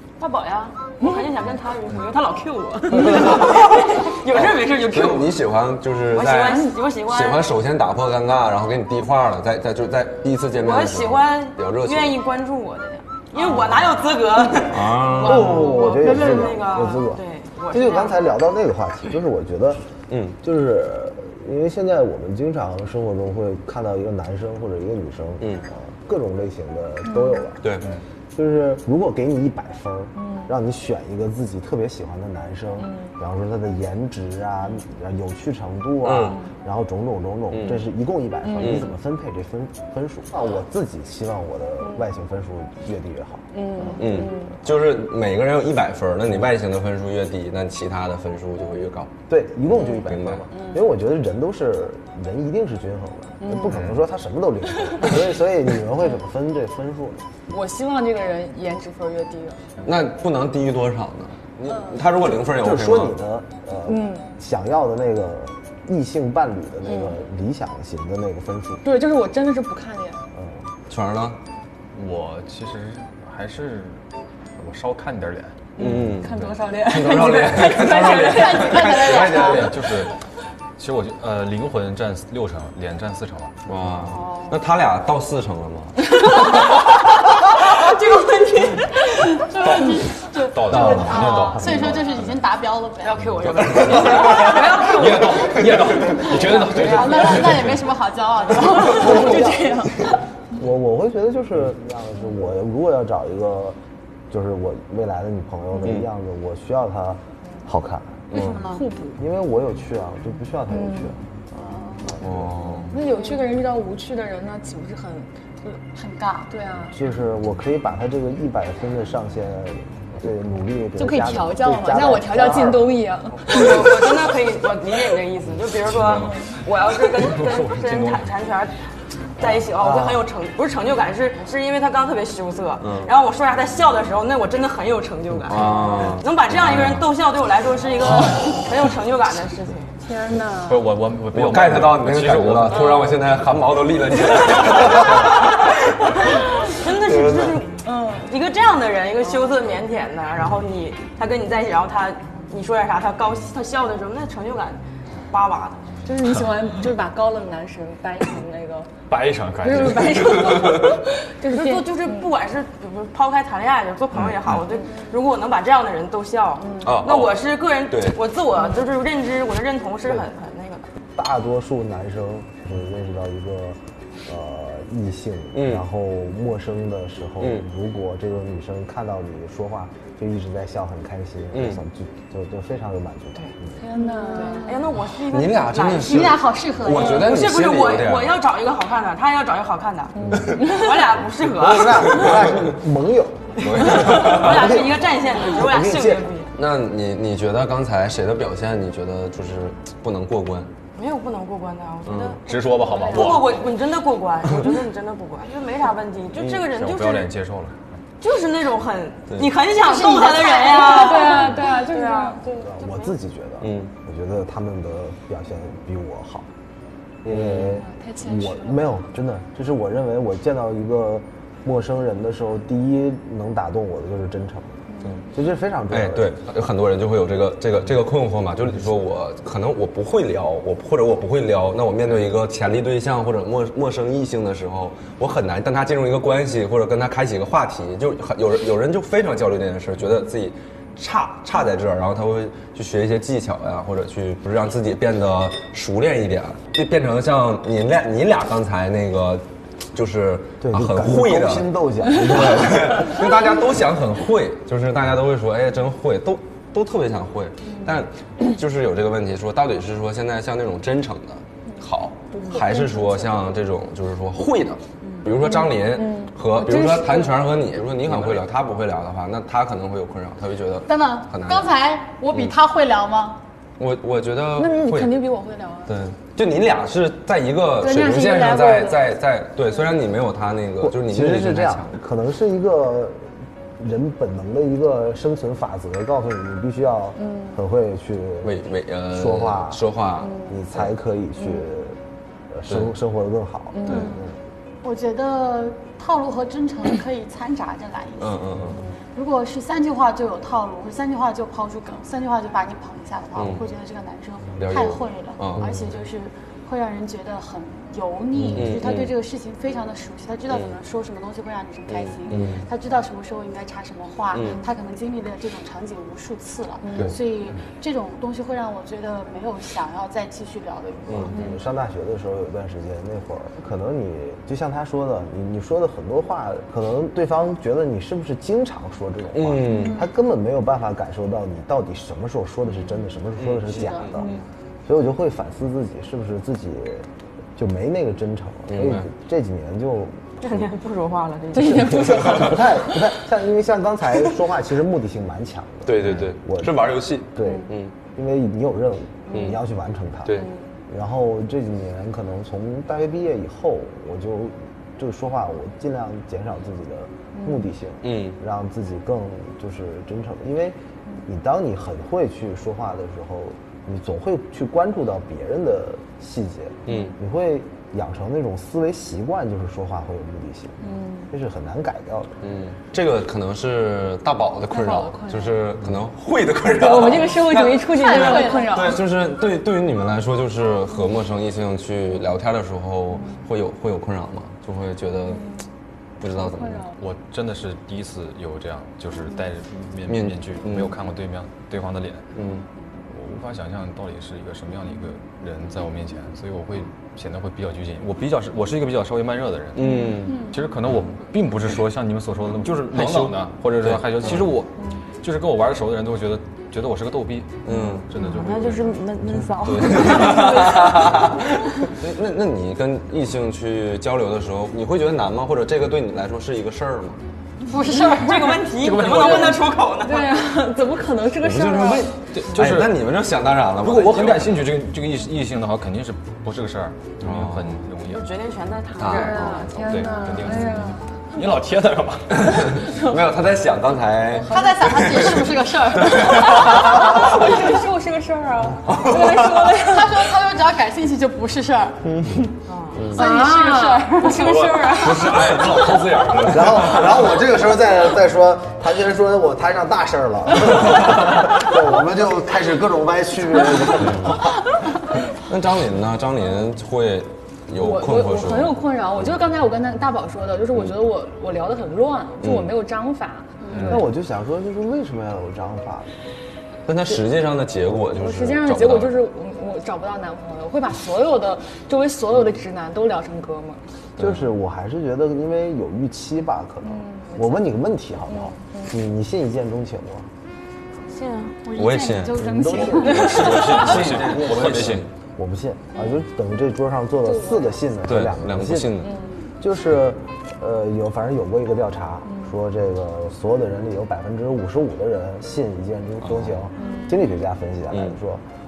大宝呀，我肯定想跟他约会，因为他老 Q 我，有事儿没事儿就所 Q 以我。你喜欢就是我喜在欢我喜欢喜欢首先打破尴尬，然后给你递话了，在在就在第一次见面我的时候喜欢比较热情，愿意关注我的呀，因为我哪有资格？啊我哦我觉得有资格我那个有资格嗯对，我这是就这样刚才聊到那个话题，就是我觉得，嗯嗯，就是因为现在我们经常生活中会看到一个男生或者一个女生，嗯嗯，各种类型的都有了。对，嗯就是如果给你一百分儿，让你选一个自己特别喜欢的男生，比方说他的颜值啊、然后有趣程度啊嗯，然后种种种种，这是一共一百分儿，你怎么分配这分分数？啊，我自己希望我的外形分数越低越好。嗯，就是每个人有一百分儿，那你外形的分数越低，那其他的分数就会越高。对，一共就一百分明白嘛。因为我觉得人都是人，一定是均衡的，不可能说他什么都零分。所以，所以你们会怎么分这分数呢？ 我希望这个人颜值分越低越好。那不能低于多少呢？你嗯他如果零分儿也 OK 就吗？是说你的呃，嗯想要的那个异性伴侣的那个理想型的那个分数，对，就是我真的是不看脸，全 儿呢？我其实还是我稍看你点脸，嗯，看多少脸？多少脸？看多少脸？看几块钱脸？就是其实我就呃灵魂占六成，脸占四成吧。哇，那他俩到四成了吗？这个问题，到到了，你也到，哦所以说就是已经达标了呗。不要 Q 我这个问题，不要 Q 你也到，你也到，你绝对到，绝对啊到。那那那也没什么好骄 傲的，就这样。我我会觉得就是样子，我如果要找一个，就是我未来的女朋友的样子，我需要她好看，嗯为什么呢？嗯因为我有趣啊，我就不需要她有趣啊。哦，那有趣的人遇到无趣的人，那岂不是很？很尬。对啊，就是我可以把他这个一百分的上限对，努力就可以调教嘛，像像我调教靳东一样。我我真的可以，我理解你这意思。就比如说，我要是跟跟跟产产权在一起的话，我会很有成，不是成就感，是是因为他刚特别羞涩，然后我说啥他笑的时候，那我真的很有成就感。啊，能把这样一个人逗笑，对我来说是一个很有成就感的事情。天哪！不是我我我比较我 get 到你那个其实感觉我了，突然我现在汗毛都立了起来。真的是就是，嗯，一个这样的人，一个羞涩腼腆的，然后你他跟你在一起，然后他你说点啥，他高他笑的时候，那成就感叭叭的。就是你喜欢，就是把高冷男神翻译成那 个，掰一场感不觉是不 是翻译成， 就就是是电做就是不管是比如抛开谈恋爱，就做朋友嗯也好，我对如果我能把这样的人逗笑，哦那我是个人对，我自我就是认知，我的认同是很很那个的。大多数男生就是认识到一个呃异性，嗯然后陌生的时候，嗯如果这个女生看到你说话就一直在笑，很开心，嗯就就就非常有满足感。嗯天哪！哎呀，那我是一个 你俩真的男是，你们俩好适合呀。我觉得不你是不心是里我有点嗯我要找一个好看的，他要找一个好看的，我俩不适 合，我俩我俩是嗯盟友，我俩是一个战线的，只是我俩性别不一样。那你你觉得刚才谁的表现你觉得就是不能过关？没有不能过关的，我觉嗯得。直说吧，好吗？不不我不，你真的过关，我觉得你真的过关，就没啥问题。就这个人嗯行就我不要脸是接受了。就是那种很你很想逗他的人呀、对 啊对啊，就是这样。对我自己觉得，嗯我觉得他们的表现比我好，嗯因为太谦虚了我没有真的，就是我认为我见到一个陌生人的时候，第一能打动我的就是真诚，嗯，就这非常重要哎，的。对，有很多人就会有这个这个这个困惑嘛，就是你说我可能我不会聊，我或者我不会聊，那我面对一个潜力对象或者陌陌生异性的时候，我很难跟他进入一个关系，或者跟他开启一个话题，就很有人有人就非常焦虑这件事，觉得自己。差差在这儿，然后他会去学一些技巧呀，或者去不是让自己变得熟练一点，就变成像你俩你俩刚才那个，就是对，啊就很感觉会的勾心斗角，对，因为大家都想很会，就是大家都会说，哎，真会，都都特别想会，但就是有这个问题，说到底是说现在像那种真诚的好，还是说像这种就是说会的，比如说张琳和，比如说谭泉和你，如果你很会聊，他不会聊的话，那他可能会有困扰，他会觉得等等很，难聊。嗯刚才我比他会聊吗？我我觉得那你会肯定比我会聊啊。对，就你俩是在一个水平线上在，在在对，虽然你没有他那个， 就是你其目实的是性这太样强，，可能是一个人本能的一个生存法则，告诉你你必须要嗯很会去为为呃说话嗯说话，你才可以去嗯呃生对生活的更好。对，我觉得套路和真诚可以掺杂着来一些。嗯嗯嗯。如果是三句话就有套路，或者三句话就抛出梗，三句话就把你捧一下的话，嗯我会觉得这个男生了解太会了，嗯而且就是会让人觉得很油腻，嗯就是他对嗯这个事情非常的熟悉，他知道怎么说什么东西会让女生开心，嗯他知道什么时候应该插什么话，他可能经历了这种场景无数次了，嗯所以这种东西会让我觉得没有想要再继续聊的余嗯地。我嗯们上大学的时候有一段时间，那会儿可能你就像他说的，你你说的很多话，可能对方觉得你是不是经常说这种话，嗯他根本没有办法感受到你到底什么时候说的是真的，什么时候说嗯的是假的，所以我就会反思自己是不是自己就没那个真诚，所以明白这几年就这两天不说话了，这这一点不说。不太不太像，因为像刚才说话其实目的性蛮强的，对对对，我是玩游戏。对，嗯，因为你有任务，你要去完成它。对。然后这几年可能从大学毕业以后，我就这个说话我尽量减少自己的目的性，嗯让自己更就是真诚，因为你当你很会去说话的时候，你总会去关注到别人的细节，嗯你会养成那种思维习惯，就是说话会有目的性，嗯，这是很难改掉的。嗯，这个可能是大宝的困大宝扰的困，扰就是可能会的困对扰。我们这个社会主义促进这个困 扰。对，就是对对于你们来说，就是和陌生异性去聊天的时候，会有会有困扰吗？就会觉得不知道怎么困扰我真的是第一次有这样，就是戴着面面面具，嗯没有看过对面对方的脸，嗯，我无法想象到底是一个什么样的一个人在我面前，所以我会显得会比较拘谨。我比较是，我是一个比较稍微慢热的人，嗯，其实可能我并不是说像你们所说的那么就是害冷羞冷的，或者说对害羞。其实我就是跟我玩的熟的人都会觉得觉得我是个逗逼，嗯，真的就会那就是闷闷骚。那那那你跟异性去交流的时候，你会觉得难吗？或者这个对你来说是一个事儿吗？不是这个问题，怎么能问得出口呢？对呀、啊 怎么可能是个事儿啊？就是哎那你们这想当然了吧。如果我很感兴趣这个这个异异性的话，肯定是不是个事儿，很容易。决定权在他这啊儿。啊对，肯定。哎呀，你老贴他干嘛？没有，他在想刚 才他在想他自己是不是个 事儿。这个是我是个事儿啊，我跟他说了呀。他说他说只要感兴趣就不是事儿，嗯嗯所以是个事儿，啊，是个事儿啊。不是，哎，你老抠字眼儿。然后，然后我这个时候再再说，他居然说我摊上大事儿了， 对，我们就开始各种歪曲。那张琳呢？张琳会有我困我惑我嗯说很有困扰，我就是刚才我跟那大宝说的，就是我觉得我我聊得很乱，就我没有章法。 那我就想说，就是为什么要有章法？但他实际上的结果就是我实际上的结果就是我我找不到男朋友，我会把所有的周围所有的直男都聊成哥们儿。 就是我还是觉得，因为有预期吧，可能。我问你个问题好不好？你你信一见钟情吗？信啊，我也信就扔钱。信信，我特别信。我不信啊，就等于这桌上坐了四个信的，对有两个两个不不信信的的。嗯就是，呃，有反正有过一个调查，说这个所有的人里有百分之五十五的人信一见钟钟情。经济学家分析下来说，